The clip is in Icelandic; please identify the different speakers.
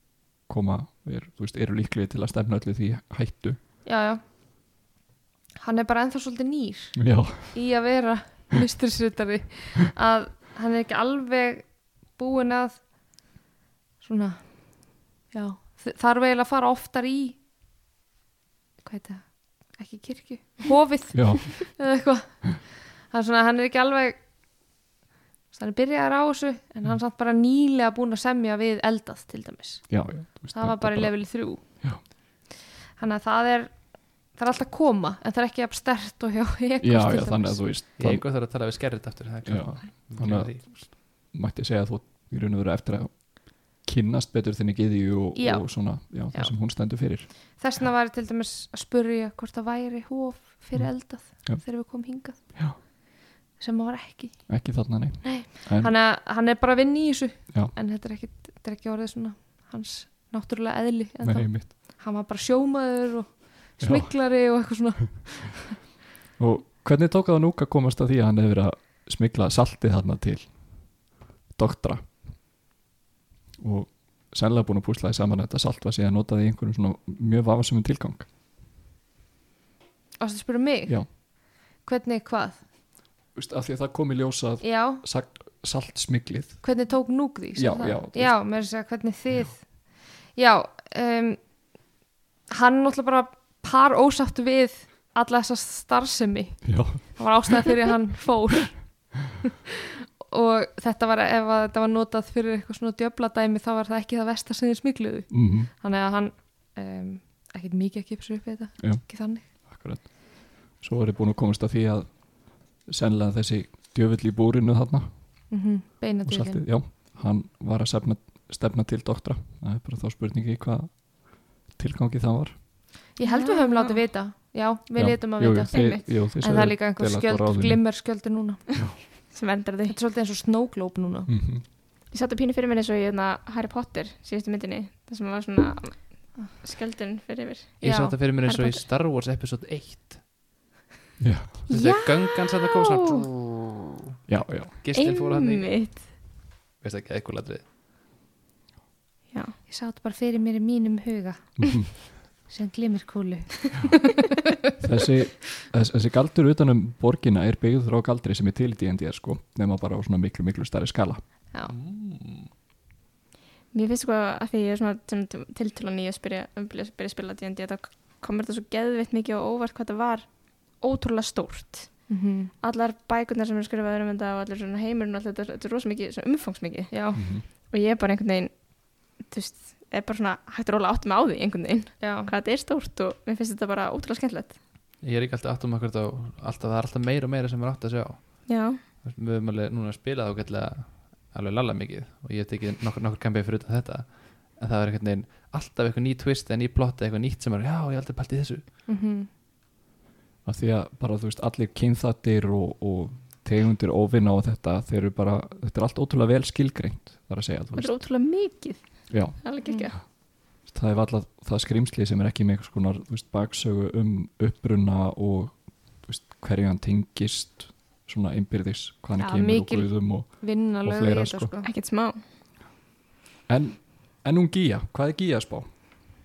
Speaker 1: koma, er, þú veist, eru líklega til að stefna öllu því hættu
Speaker 2: já, já hann er bara ennþá svolítið nýr
Speaker 1: Já,
Speaker 2: í að vera mistrisrittari að hann er ekki alveg búin að svona já, þ- þarf eiginlega að fara oftar í hvað heit það? ekki kirkju, hofið
Speaker 1: já,
Speaker 2: eða eitthvað hann, svona, hann er ekki alveg hann er byrjaðar á þessu en hann samt bara nýlega búin að semja við eldað til dæmis
Speaker 1: já, já þú veist,
Speaker 2: það var bara í level 3
Speaker 1: Já.
Speaker 2: þannig að það er það er alltaf að koma en það er ekki jafn stert og hjá Egos
Speaker 1: Já,
Speaker 2: til
Speaker 1: já,
Speaker 2: dæmis.
Speaker 1: þannig að þú veist
Speaker 3: Ég
Speaker 1: þannig
Speaker 3: einhver þarf að tala við skerrit aftur Það er
Speaker 1: Já.
Speaker 3: klart. Ég
Speaker 1: Þannig að-
Speaker 3: gleymi því.
Speaker 1: mætti segja að þú í raun og veru eftir að kynnast betur þinni gyðju og,
Speaker 2: Já.
Speaker 1: og svona, já,
Speaker 2: Já.
Speaker 1: það sem hún stendur fyrir
Speaker 2: þess vegna var ég til dæmis að spurja hvort það væri hóf fyrir
Speaker 1: Mm.
Speaker 2: eldað
Speaker 1: Já.
Speaker 2: þegar við komum hingað
Speaker 1: Já.
Speaker 2: sem það var ekki
Speaker 1: ekki þarna, nei,
Speaker 2: Nei.
Speaker 1: En,
Speaker 2: hann er, hann er bara að vinna í þessu
Speaker 1: Já.
Speaker 2: en þetta er ekki, þetta er ekki orðið svona hans náttúrulega eðli en
Speaker 1: nei, mitt
Speaker 2: hann var bara sjómaður og
Speaker 1: Já.
Speaker 2: smiklari og eitthvað svona
Speaker 1: og hvernig tók það núka komast að því að hann hefur verið að smikla saltið þarna til doktra og sennilega búin að púslaði saman að þetta salt var síðan notað í einhverjum svona mjög vafasumum tilgang
Speaker 2: og það spurði mig,
Speaker 1: já,
Speaker 2: hvernig hvað
Speaker 1: Þú veist, af því að það kom í ljósa
Speaker 2: já,
Speaker 1: salt smiklið
Speaker 2: hvernig tók núk því sem
Speaker 1: Já,
Speaker 2: það-
Speaker 1: já, þú veist.
Speaker 2: já, mér er að segja hvernig þið já, um, hann náttúrulega bara par ósátt við alla þessa starfsemi
Speaker 1: já,
Speaker 2: það var ástæða fyrir að hann fór og þetta var ef að þetta var notað fyrir eitthvað svona djöfladæmi þá var það ekki það versta sem þið smikluðu
Speaker 1: mm
Speaker 2: þannig að hann um, ekkert mikið að kipa sér upp við þetta
Speaker 1: Já.
Speaker 2: ekki þannig
Speaker 1: akkurat svo er ég búin að komast að því að sennilega þessi djöfull í búrinu þarna
Speaker 2: mm -hmm. beina
Speaker 1: og
Speaker 2: djöflin
Speaker 1: saltið, já, hann var að stefna, stefna til doktra, það er bara þá spurningi hvað tilgangi það var
Speaker 2: hérna. ég held við höfum
Speaker 4: Já.
Speaker 2: látið vita já, við
Speaker 1: Já,
Speaker 2: letum að
Speaker 1: jú,
Speaker 2: vita
Speaker 1: jú, þið-
Speaker 4: einmitt.
Speaker 1: jú, þið
Speaker 2: en það er
Speaker 1: sögðu-
Speaker 2: líka einhver
Speaker 1: deila þetta á
Speaker 2: skjöld,
Speaker 1: ráðinu.
Speaker 2: glimmer skjöldur núna
Speaker 4: sem vendar þau
Speaker 2: Þetta er svolítið eins og snóglóp núna.
Speaker 1: Mhm.
Speaker 4: Ég satt að pínu fyrir mér eins og í hérna, Harry Potter síðustu myndinni, það sem var svona skjöldin fyrir yfir
Speaker 3: Ég
Speaker 2: Já.
Speaker 3: sá þetta fyrir mér eins og
Speaker 4: Harry
Speaker 3: í
Speaker 4: Potter.
Speaker 3: Star Wars episode 1
Speaker 1: Já,
Speaker 3: Þetta er gangan sem það kom svona
Speaker 1: já, já,
Speaker 3: Gistinn fór hann í
Speaker 4: Einmitt.
Speaker 3: Veist ekki eitthvað ladrið
Speaker 4: Já,
Speaker 2: Ég sá þetta bara fyrir mér í mínum huga
Speaker 1: Mhm.
Speaker 2: sem glimir kúlu.
Speaker 1: þessi, þess, þessi galdur utanum borgina er byggður á galdri sem er til í D&D sko, nema bara á svona miklu, miklu stærri skala
Speaker 2: Já.
Speaker 4: mér finnst sko að því ég er svona, svona tiltölan í að spyrja, að byrja að byrja að spila D&D þá komur þetta svo geðvitt mikið og óvart hvað þetta var ótrúlega stórt
Speaker 2: Mm
Speaker 4: allar bækurnar sem eru skrifaður um þetta og allir svona heimurinn og allt þetta, þetta er rosa mikið, svona umfangsmikið
Speaker 2: Já.
Speaker 4: og ég er bara einhvern veginn þú veist, er bara svona hægt að róla áttum á því einhvern veginn,
Speaker 2: Já.
Speaker 4: hvað þetta er stórt og mér finnst þetta bara ótrúlega skemmtilegt
Speaker 3: Ég er ekki alltaf áttum akkur á alltaf, Það er alltaf meira og meira sem er átt að sjá
Speaker 4: Já,
Speaker 3: Við höfum alveg núna að spila þá gætlega alveg lalla mikið og ég hef tekið nokkur, nokkur kampið fyrir utan þetta en það er einhvern veginn alltaf eitthvað ný twist eða ný plott eða eitthvað nýtt sem er já, ég hef aldrei pælt í þessu
Speaker 2: Mm
Speaker 1: af því að bara, þú veist, allir kynþattir og, og tegundir óvinna á þetta þeir eru bara, þetta er allt ótrúlega vel skilgreint þar að segja, þú
Speaker 4: þetta er
Speaker 1: veist,
Speaker 4: ótrúlega mikið
Speaker 1: já
Speaker 4: alveg ekki mm.
Speaker 1: það er alltaf það skrýmsli sem er ekki með einhvers konar, þú veist, baksögu um uppruna og, þú veist, hverju hann tengist svona innbyrðis, hvað hann
Speaker 2: Já,
Speaker 1: kemur
Speaker 2: mikil-
Speaker 1: og guðum og,
Speaker 2: Vinna
Speaker 1: Og
Speaker 2: lögur
Speaker 1: fleira,
Speaker 2: í þetta
Speaker 1: sko.
Speaker 2: sko.
Speaker 4: ekkert smá
Speaker 1: en, en hún Gía, hvað er Gía að spá?